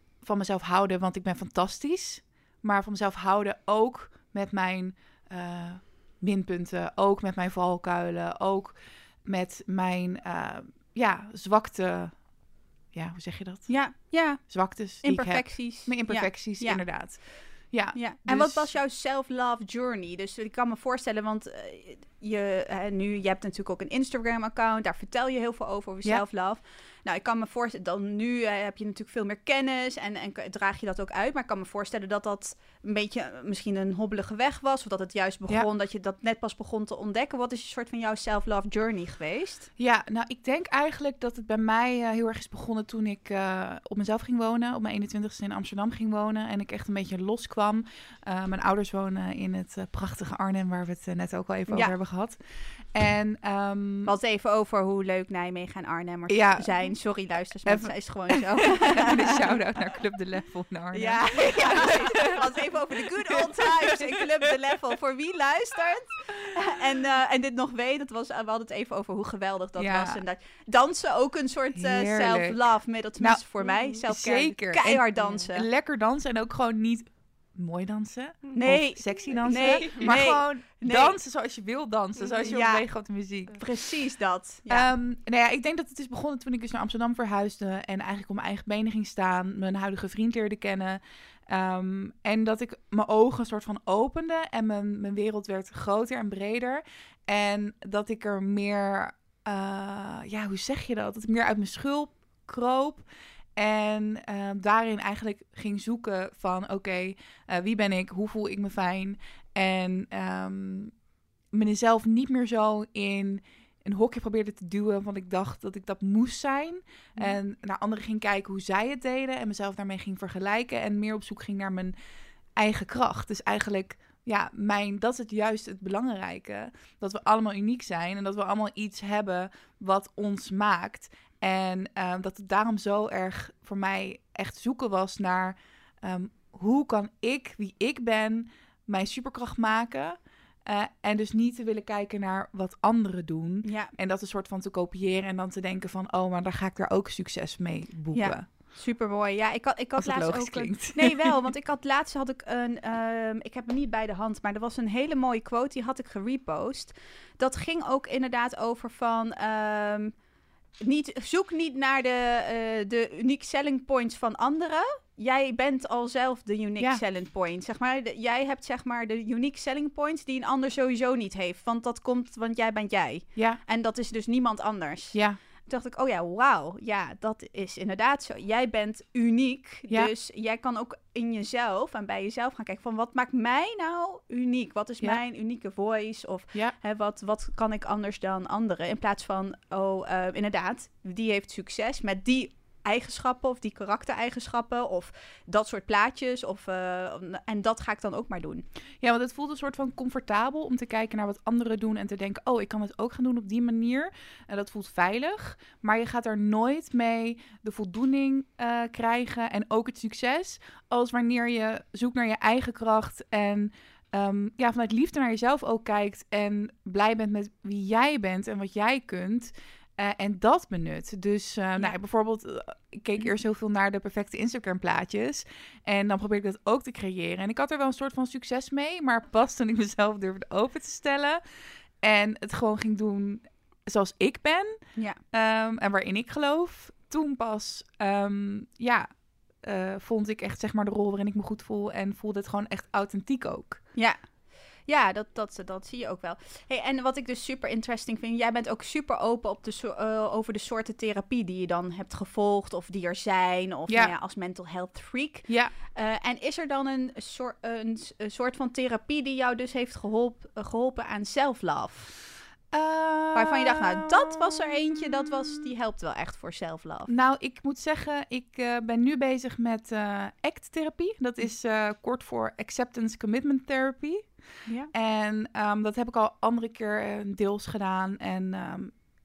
van mezelf houden, want ik ben fantastisch. Maar van mezelf houden ook met mijn uh, minpunten. Ook met mijn valkuilen. Ook met mijn ja, zwakte ja, hoe zeg je dat? Ja, ja. Zwaktes. Imperfecties. Mijn imperfecties, ja. inderdaad. Ja, ja. En wat dus was jouw self-love journey? Dus ik kan me voorstellen, want uh, je, uh, nu, je hebt natuurlijk ook een Instagram-account, daar vertel je heel veel over, over ja. self-love. Nou, ik kan me voorstellen, dan nu heb je natuurlijk veel meer kennis en, en draag je dat ook uit. Maar ik kan me voorstellen dat dat een beetje misschien een hobbelige weg was. Of dat het juist begon, dat je dat net pas begon te ontdekken. Wat is een soort van jouw self-love journey geweest? Ja, nou, ik denk eigenlijk dat het bij mij uh, heel erg is begonnen toen ik uh, op mezelf ging wonen. Op mijn 21ste in Amsterdam ging wonen. En ik echt een beetje loskwam. mijn ouders wonen in het prachtige Arnhem, waar we het net ook al even over hebben gehad. En um, wat even over hoe leuk Nijmegen en Arnhemmers ja. zijn. Sorry luisters, maar is gewoon zo. een shout-out naar Club de Level in Arnhem. Ja, ja was even over de good old times in Club de Level. Voor wie luistert en, uh, en dit nog weet, dat was, we hadden het even over hoe geweldig dat ja. was. En dat dansen ook een soort uh, self-love middel, tenminste nou, voor mij. Zelf zeker. Keihard dansen. En, lekker dansen en ook gewoon niet mooi dansen. Nee. sexy dansen. Nee. Maar gewoon dansen zoals je wil dansen. Zoals je ja. meegaat de muziek. Precies dat. Ja. Um, nou ja, ik denk dat het is begonnen toen ik dus naar Amsterdam verhuisde. En eigenlijk op mijn eigen benen ging staan. Mijn huidige vriend leerde kennen. Um, en dat ik mijn ogen een soort van opende. En mijn, mijn wereld werd groter en breder. En dat ik er meer... Uh, ja, hoe zeg je dat? Dat ik meer uit mijn schulp kroop. En uh, daarin eigenlijk ging zoeken van oké, okay, uh, wie ben ik? Hoe voel ik me fijn? En um, mezelf niet meer zo in een hokje probeerde te duwen, want ik dacht dat ik dat moest zijn. Mhm. En naar anderen ging kijken hoe zij het deden en mezelf daarmee ging vergelijken en meer op zoek ging naar mijn eigen kracht. Dus eigenlijk, ja, mijn, dat is het juist het belangrijke. Dat we allemaal uniek zijn en dat we allemaal iets hebben wat ons maakt. En uh, dat het daarom zo erg voor mij echt zoeken was naar um, hoe kan ik, wie ik ben, mijn superkracht maken. Uh, en dus niet te willen kijken naar wat anderen doen. Ja. En dat een soort van te kopiëren en dan te denken van... oh, maar dan ga ik daar ook succes mee boeken. Ja. Super mooi. Ja, ik had, ik had laatst ook. Nee, wel, want ik had laatst had ik een. Um, ik heb hem niet bij de hand, maar er was een hele mooie quote die had ik gerepost. Dat ging ook inderdaad over van. Um, niet, zoek niet naar de, uh, de unique selling points van anderen. jij bent al zelf de unique Ja. selling point. Zeg maar, de- jij hebt zeg maar de unique selling points die een ander sowieso niet heeft. Want dat komt, want jij bent jij. Ja, En dat is dus niemand anders. ja, dacht ik, oh ja, wauw. Ja, dat is inderdaad zo. Jij bent uniek. Ja. Dus jij kan ook in jezelf en bij jezelf gaan kijken van wat maakt mij nou uniek? Wat is Ja. mijn unieke voice? Of ja. hè, wat, wat kan ik anders dan anderen? In plaats van, oh, eh, inderdaad, die heeft succes met die eigenschappen of die karaktereigenschappen of dat soort plaatjes. Of, eh, en dat ga ik dan ook maar doen. Ja, want het voelt een soort van comfortabel om te kijken naar wat anderen doen en te denken, oh, ik kan het ook gaan doen op die manier. En dat voelt veilig, maar je gaat er nooit mee de voldoening eh, krijgen en ook het succes als wanneer je zoekt naar je eigen kracht en ehm, ja, vanuit liefde naar jezelf ook kijkt en blij bent met wie jij bent en wat jij kunt. Eh, en dat benut. Dus eh, nou, bijvoorbeeld, eh, ik keek eerst heel veel naar de perfecte Instagram plaatjes. En dan probeer ik dat ook te creëren. En ik had er wel een soort van succes mee. Maar pas toen ik mezelf durfde open te stellen. En het gewoon ging doen zoals ik ben. Ja. ehm, en waarin ik geloof. Toen pas, ehm, ja, vond ik echt zeg maar de rol waarin ik me goed voel. En voelde het gewoon echt authentiek ook. Ja. Ja, dat, dat, dat zie je ook wel. Hey, en wat ik dus super interesting vind, jij bent ook super open op de, so- eh, over de soorten therapie die je dan hebt gevolgd of die er zijn, of Ja. nou ja, als mental health freak. Ja, Eh, en is er dan een, soort een soort van therapie die jou dus heeft geholpen, geholpen aan self-love? Waarvan je dacht, nou, dat was er eentje, dat was, die helpt wel echt voor self-love. Nou, ik moet zeggen, ik eh, ben nu bezig met eh ACT-therapie. Dat is eh, kort voor Acceptance Commitment Therapy. Ja. En ehm, dat heb ik al andere keer deels gedaan. En ehm,